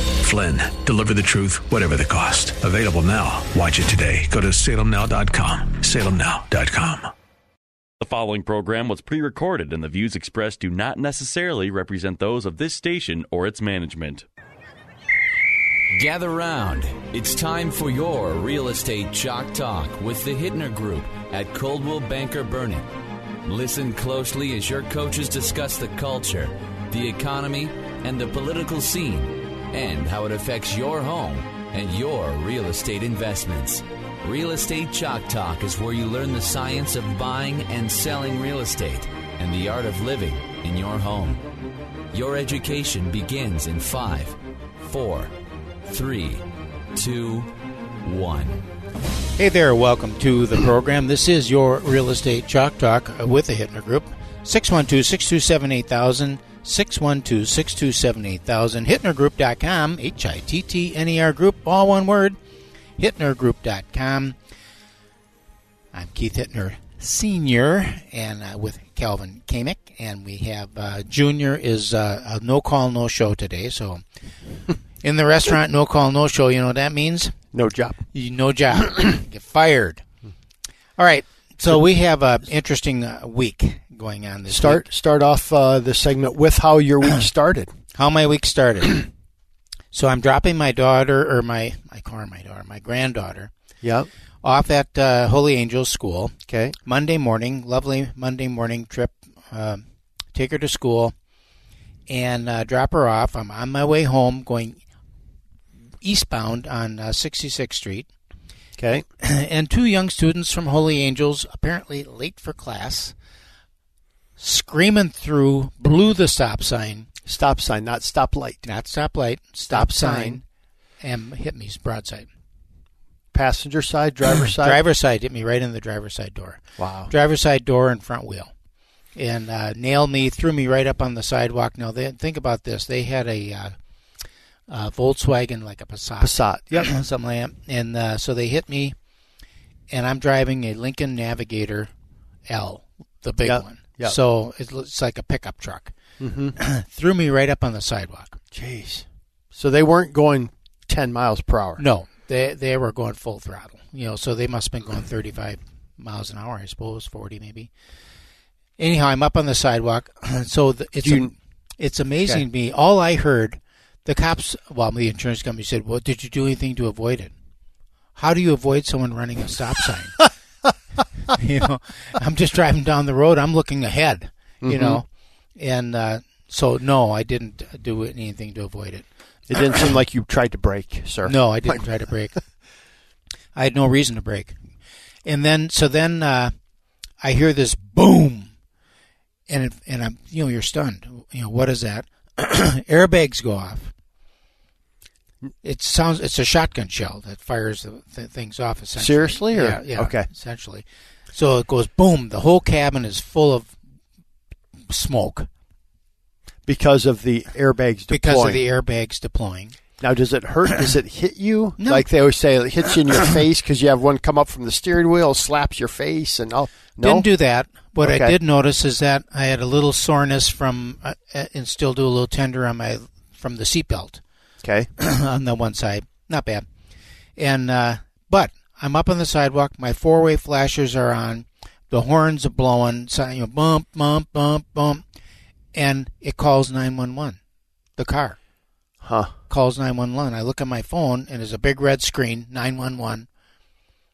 Flynn, Deliver the Truth, Whatever the Cost. Available now. Watch it today. Go to salemnow.com. Salemnow.com. The following program was pre recorded, and the views expressed do not necessarily represent those of this station or its management. Gather round. It's time for your real estate chalk talk with the Hittner Group at Coldwell Banker Burnett. Listen closely as your coaches discuss the culture, the economy, and the political scene, and how it affects your home and your real estate investments. Real Estate Chalk Talk is where you learn the science of buying and selling real estate and the art of living in your home. Your education begins in five, four, three, two, one. Hey there, welcome to the program. This is your Real Estate Chalk Talk with the Hittner Group. 612 627 8000. 612 627 8000. HittnerGroup.com. H I T T N E R Group. All one word. HittnerGroup.com. I'm Keith Hittner Sr. and uh, with Calvin Kamick. And we have uh, Junior is uh, a no call, no show today. So in the restaurant, no call, no show, you know what that means? No job. You no job. Get fired. All right. So we have a interesting uh, week going on this Start week. start off uh, the segment with how your week started. How my week started. so I'm dropping my daughter or my I call her my daughter, my granddaughter Yep. off at uh, Holy Angels School Okay. Monday morning. Lovely Monday morning trip. Uh, take her to school and uh, drop her off. I'm on my way home, going eastbound on uh, 66th Street. Okay. and two young students from Holy Angels, apparently late for class, screaming through, blew the stop sign, Stop sign, not stop light. not stoplight, stop, Stop sign, sign. and hit me broadside. Passenger side, driver side. Driver's side hit me right in the driver's side door. Wow. Driver's side door and front wheel. And uh, nailed me, threw me right up on the sidewalk. Now, they, think about this. They had a uh, uh, Volkswagen, like a Passat. Passat. Yep. something like that. And uh, so they hit me, and I'm driving a Lincoln Navigator L, the big Yeah, one. yeah. So it looks like a pickup truck. Threw me right up on the sidewalk. Jeez. So they weren't going 10 miles per hour. No, they they were going full throttle. You know, so they must have been going 35 miles an hour, I suppose, 40 maybe. Anyhow, I'm up on the sidewalk, so the, it's Do you- am- it's amazing to me. All I heard, the cops, well, the insurance company said, "Well, did you do anything to avoid it? How do you avoid someone running a stop sign?" you know, I'm just driving down the road. I'm looking ahead. Mm-hmm. You know, and uh, so no, I didn't do anything to avoid it. It didn't seem like you tried to brake, sir. No, I didn't try to break. I had no reason to break. And then, so then uh, I hear this boom, and it, and I'm you know you're stunned. You know what is that? Airbags go off. It sounds it's a shotgun shell that fires the th- things off. Essentially, Seriously, or- yeah, yeah, okay. essentially. So it goes boom. The whole cabin is full of smoke Because of the airbags deploying. because of the airbags deploying. now, does it hurt? Does it hit you? No. Like they always say, it hits you in your face because you have one come up from the steering wheel, slaps your face, and all. No. Didn't do that. What I Okay. did notice is that I had a little soreness from, uh, uh, and still do a little tender on my from the seatbelt okay. on the one side. Not bad. And uh, but I'm up on the sidewalk. My four-way flashers are on. The horns are blowing. So, you know, bump, bump, bump, bump, and it calls nine one one. The car Huh. calls 911. I look at my phone and there's a big red screen, 911.